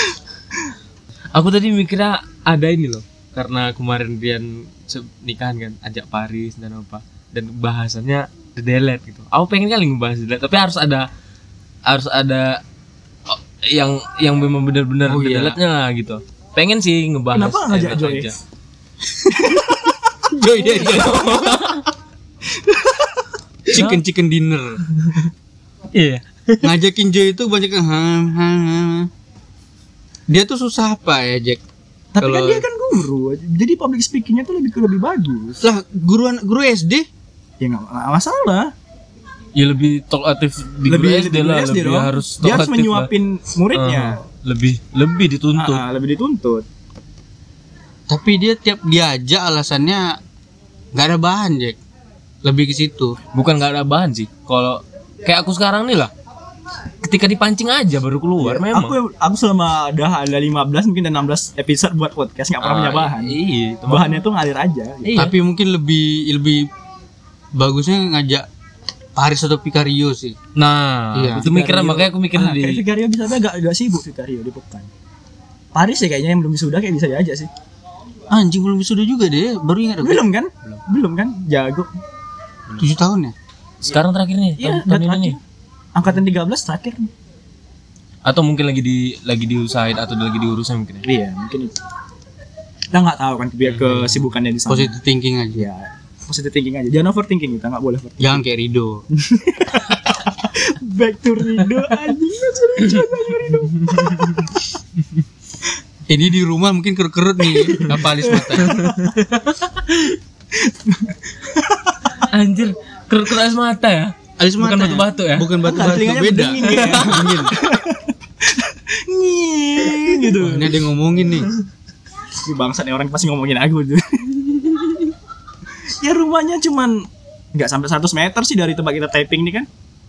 Aku tadi mikirnya ada ini loh, karena kemarin Rian se- nikahan kan, ajak Paris dan apa, dan bahasannya the delete gitu. Aku pengen kali ngebahas the delete, tapi harus ada harus ada oh, yang yang memang benar-benar Oh, the iya. delete-nya lah gitu. Pengen sih ngebahas. Kenapa ngajak the delete Joy? aja. Joy deh, Joy. chicken chicken dinner. Iya. Ngajakin Joy itu banyak yang ham ham ham. Dia tuh susah apa ya, Jack? Tapi kan Kalau- dia kan guru, jadi public speakingnya tuh lebih lebih bagus. Lah, guruan guru SD? Ya nggak nggak masalah. ya lebih tolatif di lebih, SD lah, SD lebih dong. harus dia harus tolatif menyuapin lah. muridnya. Ah, lebih lebih dituntut. Ah, ah, lebih dituntut. Tapi dia tiap diajak alasannya nggak ada bahan, Jack. Lebih ke situ. Bukan nggak ada bahan sih. Kalau kayak aku sekarang nih lah. Ketika dipancing aja baru keluar memang. Aku aku selama dah ada 15 mungkin ada 16 episode buat podcast nggak pernah punya Ah, bahan. Iya, itu mah. Bahannya tuh ngalir aja. Iya. Tapi mungkin lebih lebih bagusnya ngajak Paris atau Picario sih. Nah, Iya. itu mikiran Vicario. makanya aku mikir Ah, kayak di Vicario bisa tapi agak agak sibuk Vicario di Pekan. Paris ya kayaknya yang belum sudah kayak bisa diajak sih. Anjing belum sudah juga deh, baru ingat aku. Belum kan? Belum, kan? Jago. 7 tahun ya? sekarang terakhir nih, Iya, tahun- udah tahun ini terakhir. nih. Angkatan 13 terakhir. Atau mungkin lagi di lagi diusahain atau lagi diurusin mungkin Hmm. ya. Iya, mungkin itu. Kita nggak tahu kan biar kesibukannya di sana. Positive thinking aja. Ya, positive thinking aja. Jangan overthinking kita nggak boleh overthinking. Jangan kayak Rido. Back to Rido anjing lucu lucu anjing Rido. Ini di rumah mungkin kerut-kerut nih, kapalis mata. Anjir, kerut-kerut alis mata ya. Alis Bukan mata. batu-batu ya? Bukan batu-batu, telinganya beda. berdenging ya. Dingin. Nying, gitu. Wah, Ini ada yang ngomongin nih. Ini bangsat nih orang pasti ngomongin aku tuh. ya rumahnya cuman nggak sampai 100 meter sih dari tempat kita taping nih kan.